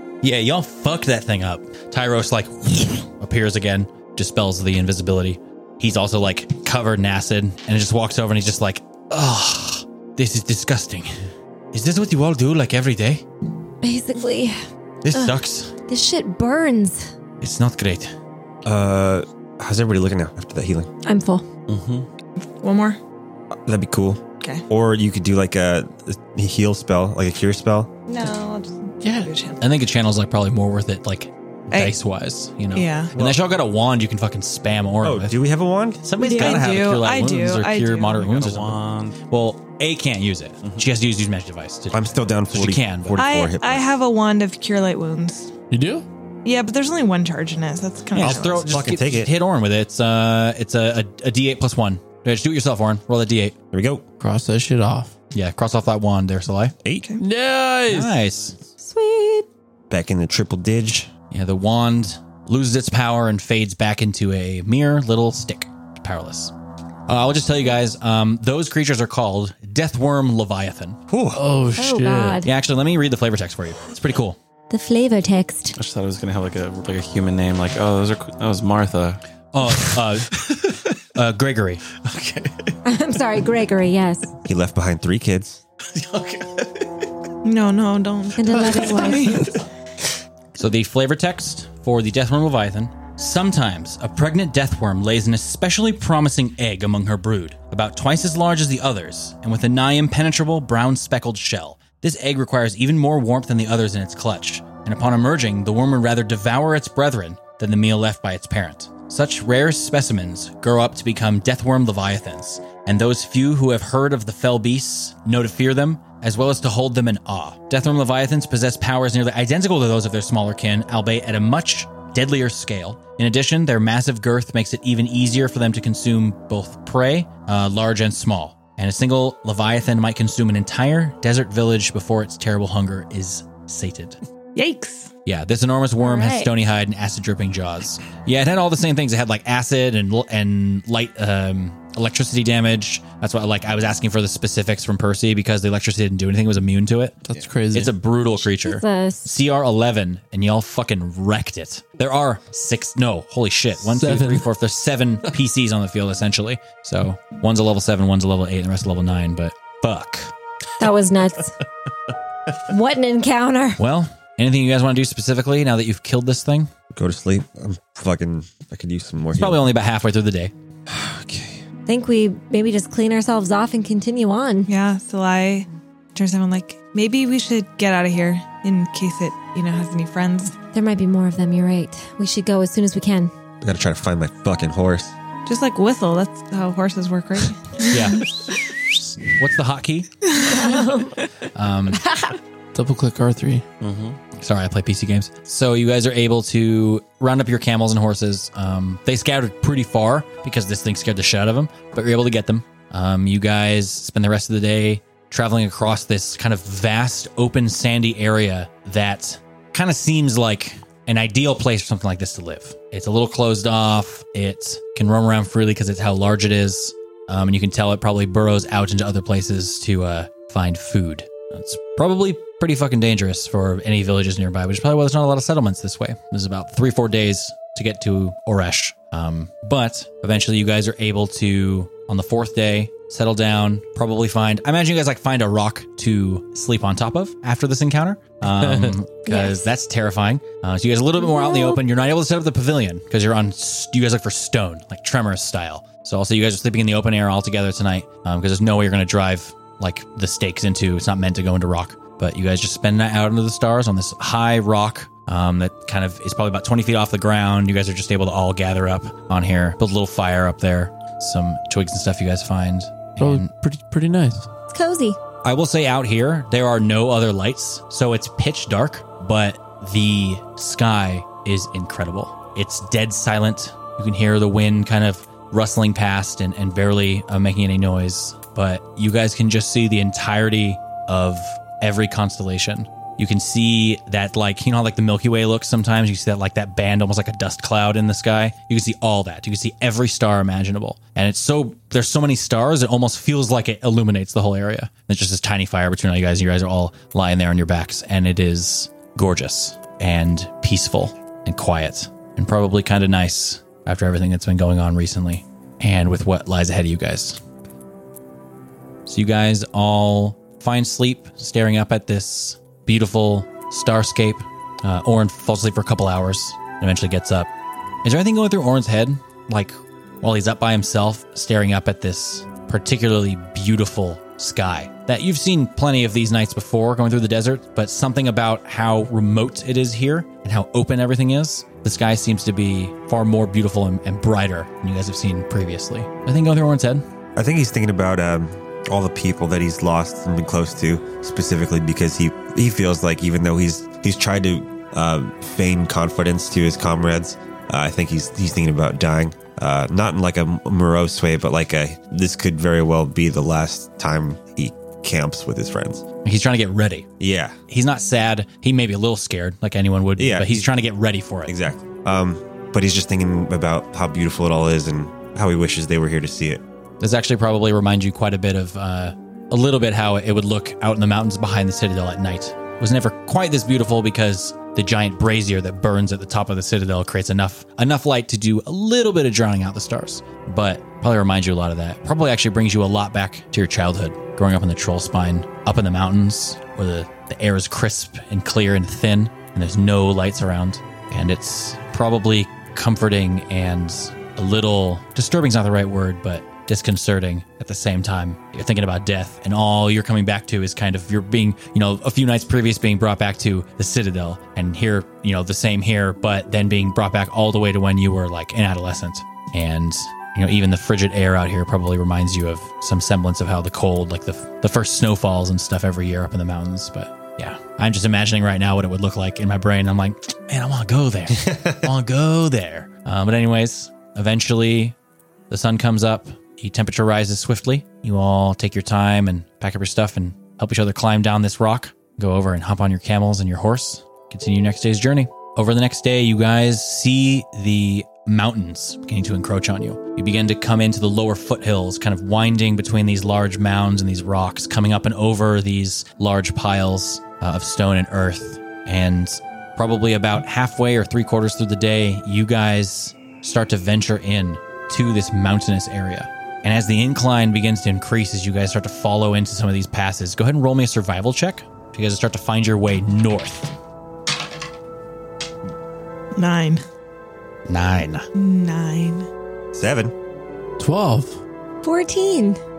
Yeah, y'all fucked that thing up. Tyros like appears again, dispels the invisibility. He's also like covered in acid, and he just walks over and he's just like, "Ugh, this is disgusting. Is this what you all do like every day? Basically, This sucks. this shit burns. It's not great." Uh, how's everybody looking now after that healing? I'm full. Mm-hmm. One more. Uh, That'd be cool. Okay. Or you could do like a, a heal spell, like a cure spell. No, I'll just do a channel. I think a channel's like probably more worth it, like I- dice wise, you know. Yeah. Unless y'all got a wand, you can fucking spam or Oh, do we have a wand? Somebody's Yeah, gotta I have a do. cure light I wounds do. or I cure do. moderate wounds or Got a something. wand. Well, A can't use it. She has to use use magic device. To I'm still down So she 40, can, but- 44 I, hit I points. have a wand of cure light wounds. You do? Yeah, but there's only one charge in it. So that's kind I'll of. throw just fucking get- take just it. Hit Orin with it. It's uh, it's a a, a D8 plus one. Yeah, just do it yourself, Orin. Roll that D8. Here we go. Cross that shit off. Yeah, cross off that wand there, Salai. Eight. Nice. Nice. Sweet. Back in the triple dig. Yeah, the wand loses its power and fades back into a mere little stick, powerless. Uh, I'll just tell you guys, um, those creatures are called Deathworm Leviathan. Whew. Oh, Oh, shit. God. Yeah, actually, let me read the flavor text for you. It's pretty cool. The flavor text. I just thought it was gonna have like a like a human name, like oh, those are that was Martha. Oh, uh, uh, Gregory. I'm sorry, Gregory, yes. He left behind three kids. No, no, don't. And a loving wife. So the flavor text for the Deathworm Leviathan. Sometimes a pregnant deathworm lays an especially promising egg among her brood, about twice as large as the others, and with a nigh impenetrable brown speckled shell. This egg requires even more warmth than the others in its clutch, and upon emerging, the worm would rather devour its brethren than the meal left by its parent. Such rare specimens grow up to become deathworm leviathans, and those few who have heard of the fell beasts know to fear them, as well as to hold them in awe. Deathworm leviathans possess powers nearly identical to those of their smaller kin, albeit at a much deadlier scale. In addition, their massive girth makes it even easier for them to consume both prey, uh, large and small. And a single leviathan might consume an entire desert village before its terrible hunger is sated. Yikes. Yeah, this enormous worm has Alright. stony hide and acid dripping jaws. Yeah, it had all the same things. It had like acid and and light um, electricity damage. That's why like I was asking for the specifics from Percy because the electricity didn't do anything. It was immune to it. That's crazy. It's a brutal creature. Jesus. CR 11, and y'all fucking wrecked it. There are six, no, holy shit. One, two, Seven. three, four. There's seven PCs on the field, essentially. So one's a level seven, one's a level eight, and the rest are level nine, but fuck. That was nuts. What an encounter. Well, anything you guys want to do specifically now that you've killed this thing? Go to sleep. I'm fucking. I could use some more. It's probably only about halfway through the day. think we maybe just clean ourselves off and continue on. Yeah, so I turns to him I'm like, maybe we should get out of here in case it, you know, has any friends. There might be more of them, you're right. We should go as soon as we can. healing. I gotta try to find my fucking horse. Just like whistle, that's how horses work, right? Yeah. What's what's the hotkey? Um, Double click R3. Sorry, I play PC games. So you guys are able to round up your camels and horses. Um, they scattered pretty far because this thing scared the shit out of them, but you're able to get them. Um, you guys spend the rest of the day traveling across this kind of vast, open, sandy area that kind of seems like an ideal place for something like this to live. It's a little closed off. It can roam around freely because it's how large it is, um, and you can tell it probably burrows out into other places to uh, find food. It's probably pretty fucking dangerous for any villages nearby, which is probably why there's not a lot of settlements this way. There's about three, four days to get to Oresh. Um, but eventually you guys are able to, on the fourth day, settle down, probably find, I imagine you guys like find a rock to sleep on top of after this encounter. Um, cause that's terrifying. Uh, so you guys are a little bit more out in the open. You're not able to set up the pavilion cause you're on, s- you guys look for stone, like tremor style. So also you guys are sleeping in the open air all together tonight. Um, cause there's no way you're going to drive like the stakes into. It's not meant to go into rock, but you guys just spend that out into the stars on this high rock um, that kind of is probably about 20 feet off the ground. You guys are just able to all gather up on here, build a little fire up there, some twigs and stuff you guys find. Probably And pretty, pretty nice. It's cozy. I will say out here, there are no other lights, so it's pitch dark, but the sky is incredible. It's dead silent. You can hear the wind kind of rustling past and, and barely uh, making any noise, but you guys can just see the entirety of every constellation. You can see that, like, you know, how, like the Milky Way looks sometimes. You see that, like, that band almost like a dust cloud in the sky. You can see all that. You can see every star imaginable. And it's so, there's so many stars, it almost feels like it illuminates the whole area. It's just this tiny fire between all you guys. and You guys are all lying there on your backs, and it is gorgeous and peaceful and quiet and probably kind of nice after everything that's been going on recently and with what lies ahead of you guys. So you guys all find sleep staring up at this beautiful starscape. Uh, Orin falls asleep for a couple hours and eventually gets up. Is there anything going through Orin's head? Like while he's up by himself staring up at this particularly beautiful sky that you've seen plenty of these nights before going through the desert, but something about how remote it is here and how open everything is. The sky seems to be far more beautiful and, and brighter than you guys have seen previously. Anything going through Orin's head? I think he's thinking about um, all the people that he's lost and been close to, specifically because he he feels like even though he's he's tried to uh, feign confidence to his comrades, uh, I think he's he's thinking about dying. Uh, not in like a morose way, but like a this could very well be the last time he camps with his friends. He's trying to get ready. Yeah, he's not sad. He may be a little scared, like anyone would. be, Yeah. but he's trying to get ready for it. exactly. Um, but he's just thinking about how beautiful it all is and how he wishes they were here to see it. This actually probably reminds you quite a bit of uh, a little bit how it would look out in the mountains behind the citadel at night. It was never quite this beautiful because the giant brazier that burns at the top of the citadel creates enough enough light to do a little bit of drowning out the stars, but probably reminds you a lot of that. Probably actually brings you a lot back to your childhood, growing up in the troll spine, up in the mountains where the, the air is crisp and clear and thin, and there's no lights around, and it's probably comforting and a little disturbing's not the right word, but disconcerting at the same time. You're thinking about death, and all you're coming back to is kind of you're being, you know, a few nights previous being brought back to the Citadel, and here, you know, the same here, but then being brought back all the way to when you were like an adolescent. And, you know, even the frigid air out here probably reminds you of some semblance of how the cold, like the, the first snowfalls and stuff every year up in the mountains. But yeah, I'm just imagining right now what it would look like in my brain. I'm like, man, I want to go there. I want to go there. Uh, but, anyways, eventually the sun comes up, the temperature rises swiftly. You all take your time and pack up your stuff and help each other climb down this rock. Go over and hop on your camels and your horse. Continue next day's journey. Over the next day, you guys see the mountains beginning to encroach on you. You begin to come into the lower foothills, kind of winding between these large mounds and these rocks, coming up and over these large piles uh, of stone and earth. And probably about halfway or three quarters through the day, you guys start to venture in to this mountainous area. And as the incline begins to increase, as you guys start to follow into some of these passes, go ahead and roll me a survival check. You guys start to find your way north. Nine. Nine. Nine. Seven. 12. 14.